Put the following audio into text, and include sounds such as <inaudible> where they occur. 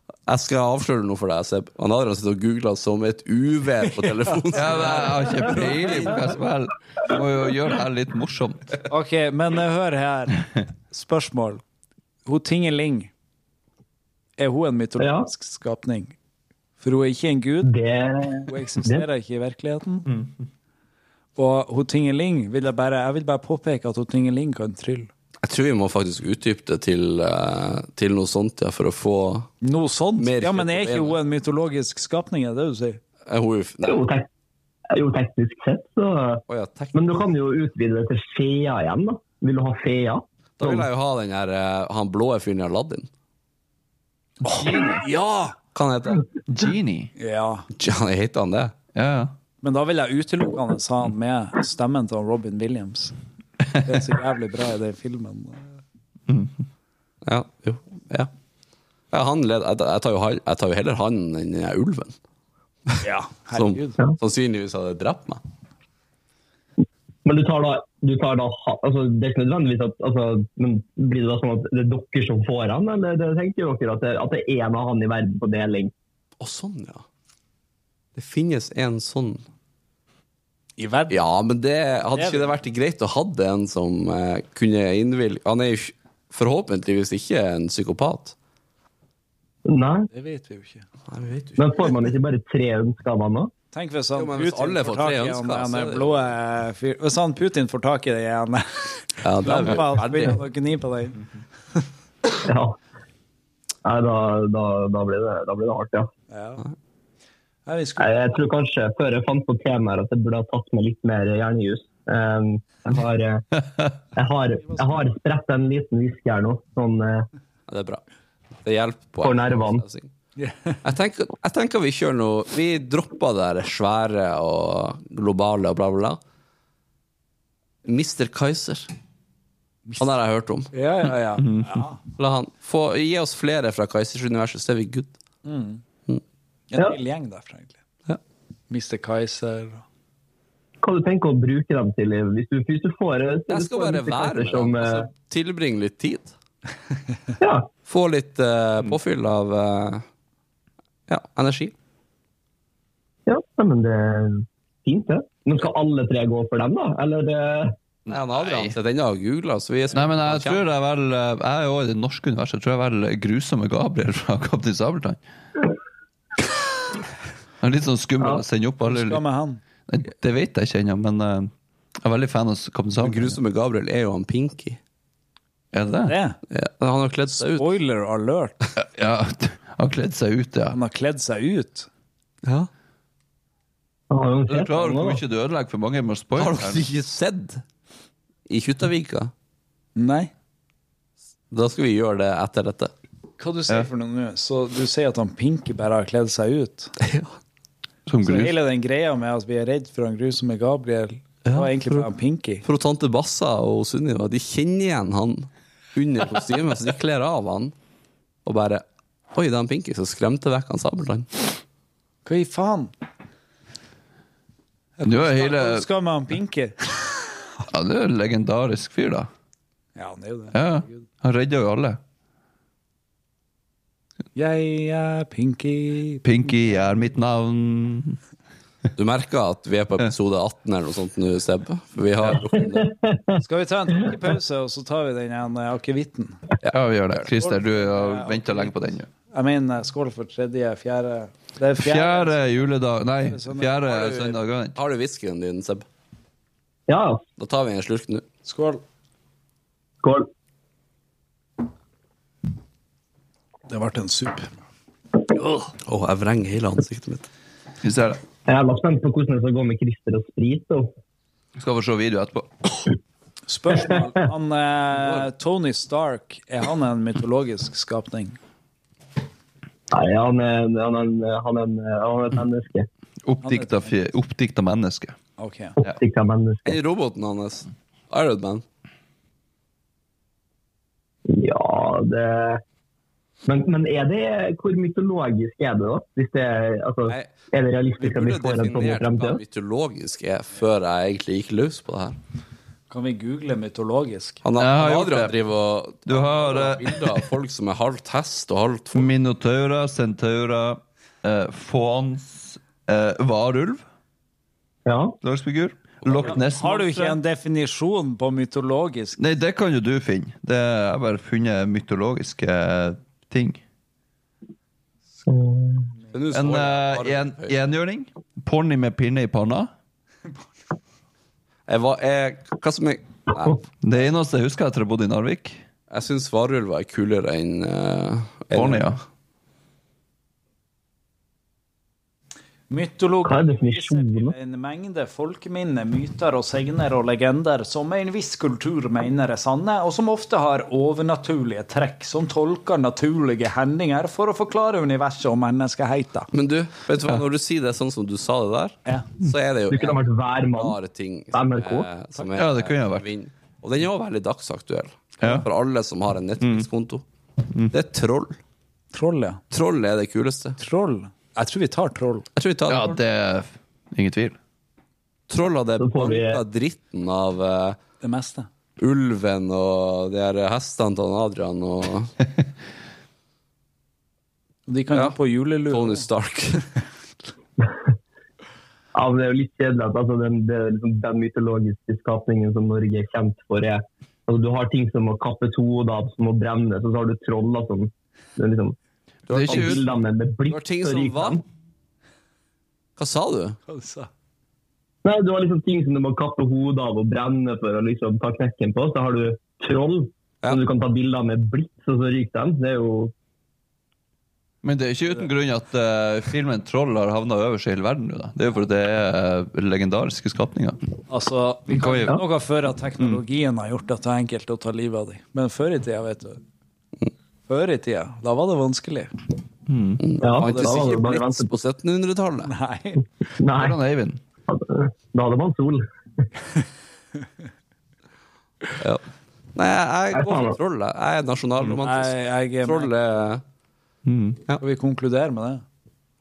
jeg skal avsløre noe for deg, Seb. Han Adrian sitter og googler som et uvær på telefonen. <laughs> Ja, men jeg har ikke peiling på hva som helst. Må jo gjøre det her litt morsomt. OK, men eh, hør her. Spørsmål. Hun Tingeling, er hun en mytologisk skapning? For hun er ikke en gud, Det, hun eksisterer ikke i virkeligheten. Og hun Tingeling vil jeg bare Jeg vil bare påpeke at hun Tingeling kan trylle. Jeg tror vi må faktisk utdype det til, eh, til noe sånt, ja, for å få Noe sånt? Mer Ja, men er kjøtt på ikke hun en mytologisk skapning, er det det du sier? Eh, hun- Nei, jo, tek, jo, teknisk sett, så å ja, tek- Men du kan jo utvide det til fea igjen, da. Vil du ha fea? Da vil jeg jo ha den her, eh, han blå fyren i Aladdin. Ja! Hva <laughs> han heter han? Genie. Ja. Ja, Heter han det? Ja, ja. Men da vil jeg utelukkende ha han med stemmen til Robin Williams. Det er så jævlig bra i den filmen. Ja, jo, ja. ja han led, jeg, jeg, tar jo, han- jeg tar jo heller han enn den her ulven. Ja, Som herregud. sannsynligvis hadde drept meg. Men du tar da, du tar da ha- altså, Det er ikke nødvendigvis at altså, men Blir det da sånn at det er dere som får han, eller det tenker dere at det, at det er en av han i verden på deling? Å, sånn, ja. Det finnes en sånn I verden. Ja, men det hadde ikke det vært greit å ha en som eh, kunne innvilge Han er jo ikke- forhåpentligvis ikke en psykopat. Nei. Det vet vi jo ikke. Nei, vi vet jo ikke. Men får man ikke bare tre ønsker av han da? Tenk hvis Jo, han men hvis Putin alle får får tak i tre han ønsker, så er den det- blå eh, fyr... Hvis han Putin får tak i den ene <laughs> Ja, det er vi lampa, så begynner ferdig. han å gni på den. <laughs> Ja. Nei, da, da, da, blir det, da blir det hardt, ja. Ja. Nei, vi Nei, skulle... Jeg tror kanskje før jeg fant på temaet at jeg burde ha tatt meg litt mer hjernejus. Um, jeg har, <laughs> eh, jeg har, jeg har spredt en liten whisky her nå. Sånn, eh, Ja, det er bra. Det hjelper på. For nervene. Jeg tenker, jeg tenker vi kjører noe Vi dropper det der svære og globale og bla, bla, bla. Mr. Kaiser. Han har jeg hørt om. <laughs> Ja, ja, ja. Mhm. ja. La han få, gi oss flere fra Kaisers-universet, så er vi good. En Ja. vill gjeng derfra, egentlig. Ja. Mr. Kaiser og Hva du tenker å bruke dem til? Liv? Hvis du, hvis du får eh, hvis du Jeg skal får en bare liste være karakter med. som, dem, eh, altså, Tilbringe litt tid. ja, Få litt eh, påfyll av eh, ja, energi. ja, nei, men det er fint, det. Men skal alle tre gå for dem, da? Eller eh, Nei, han Adrian sitter ennå og googler, så vi er Nei, men jeg tror jeg vel eh, Jeg er jo i det norske universet, tror jeg vel grusomme Gabriel fra <laughs> Kaptein Sabeltann. Det er litt sånn skummel å sende opp alle Hva med han? Nei, Det vet jeg ikke ennå, men eh, jeg er veldig fan av Kaptein Den Sabeltann. grusomme Gabriel er jo han Pinky. Er det det? Det? Ja, han har kledd seg ut. Boiler alert. Ja, <laughs> han har kledd seg ut, ja. Han har kledd seg ut. Ja. han har jo en Er du fest, klar over han hvor også. mye du ødelegger for mange med å spoile Har dere her? ikke sett i Kjuttaviga? Nei. Da skal vi gjøre det etter <laughs> dette. Hva du sier for noe nå? Så du sier at han Pinky bare har kledd seg ut? Som Så grus. hele den greia med at vi er redd for han grusomme Gabriel, Ja, var egentlig for- bare han Pinky. For hun tante Bassa og Sunniva De kjenner igjen han under kostymet, så de kler av han og bare Oi, det er han Pinky som skremte vekk han Sabeltann. Hva i faen? Du er hele Hva skal med han Pinky? Ja, du er en legendarisk fyr, da. Ja, han er jo det. Ja, Han redda jo alle. Jeg er Pinky. Pinky er mitt navn. Du merker at vi er på episode 18 eller noe sånt nå, Seb. For vi har Skal vi ta en tankepause, og så tar vi den igjen eh, akevitten? Ja, vi gjør det. Christer, du har venta lenge på den. jo. Jeg mener, eh, skål for tredje, fjerde Det er sånn- fjerde. Fjerde juledag Nei, Søndag. fjerde søndag. ja. Har du whiskyen din, Seb? Ja, ja. Da tar vi en slurk nå. Skål. skål. Det ble en sup. Å, jeg vrenger hele ansiktet mitt. Vi ser det. Jeg er jævla spent på hvordan det skal gå med Christer og sprit. da. Vi skal få se video etterpå. Spørsmål. Han, eh, Tony Stark, er han en mytologisk skapning? Nei, han er, han er, en- han er, en- han er Mm. et menneske. Oppdikta, fje- oppdikta menneske. Ok. Sikkert menneske. Enn roboten hans? Iron Man. Ja, det men, men er det, hvor mytologisk er det, da? Hvis det er, altså, Nei, er Vi det realistisk at vi burde får en sånn i definert hva fremtiden? mytologisk er, før jeg egentlig gikk løs på det her. Kan vi google mytologisk? Han, Jeg har han gjort Adrian det. driver og Du har eh, bilder av folk som er halvt hest og halvt folk. minotaurer, centaurer, eh, fauns, eh, varulv, Ja. lagsfigur. Loch Ness. Har du ikke en definisjon på mytologisk? Nei, det kan jo du finne. Det jeg har bare funnet mytologiske ting. Men nå En står eh, det en- bare- enhjørning. Ponni med pinne i panna. Jeg var, jeg, hva som jeg Nei, Det eneste jeg husker etter å ha bodd i Narvik. jeg syns varulv er kulere enn uh, Ponni, ja. Mytologi Hva er definisjonen? viser til En mengde folkeminner, myter og segner og legender som en viss kultur mener er sanne, og som ofte har overnaturlige trekk som tolker naturlige hendinger for å forklare universet og menneskeheten. Men du, vet du hva, når du sier det sånn som du sa det der, Ja. så er det jo Du kunne vært hver mann. klare ting NRK. er- som er- Ja, det kunne jeg vært. vind. Og den er jo veldig dagsaktuell Ja. Mm. for alle som har en Netflix-konto. Det er troll. Troll, ja. Troll er det kuleste. Troll. Jeg tror vi tar troll. Jeg tror vi tar Ja, troll. det er ingen tvil. Troll hadde Så får vi- banka dritten av eh, Det meste. ulven og de her hestene til han Adrian og De kan gå på julelue. Tony Stark. Ja, men det er jo litt kjedelig at altså, den, det, er liksom, den mytologiske skapningen som Norge er kjent for, er altså, Du har ting som å kappe to hoder av, som å brenne, så, så har du troller som det er liksom, Du har, Det er ikke- bilder med, med du blikk har ting og som ryker vann. dem. Hva sa du? Altså. Nei, du har liksom ting som du må kappe hodet av og brenne for å liksom ta knekken på. Så har du troll Ja. som du kan ta bilder med blikk, så, så ryker dem. Det er jo Men det er ikke uten grunn at eh, filmen 'Troll' har havna øverst i hele verden nå, da. Det er jo fordi det er eh, legendariske skapninger. Altså, vi kan Oi. ikke noe før at teknologien har gjort at det er enkelt å ta livet av dem. Men før i tida, vet du. Før i tida, da var det vanskelig. <laughs> Ja, da Fantes var det ikke bare å Blitz vente på 1700-tallet? Nei. Nei, Hvordan, Eivind? da hadde man sol. Ja. Nei, jeg, jeg Jeg går tar for det. troll. jeg. Jeg er nasjonalromantisk. Jeg, jeg, Troll er Mm. Skal vi konkludere med det?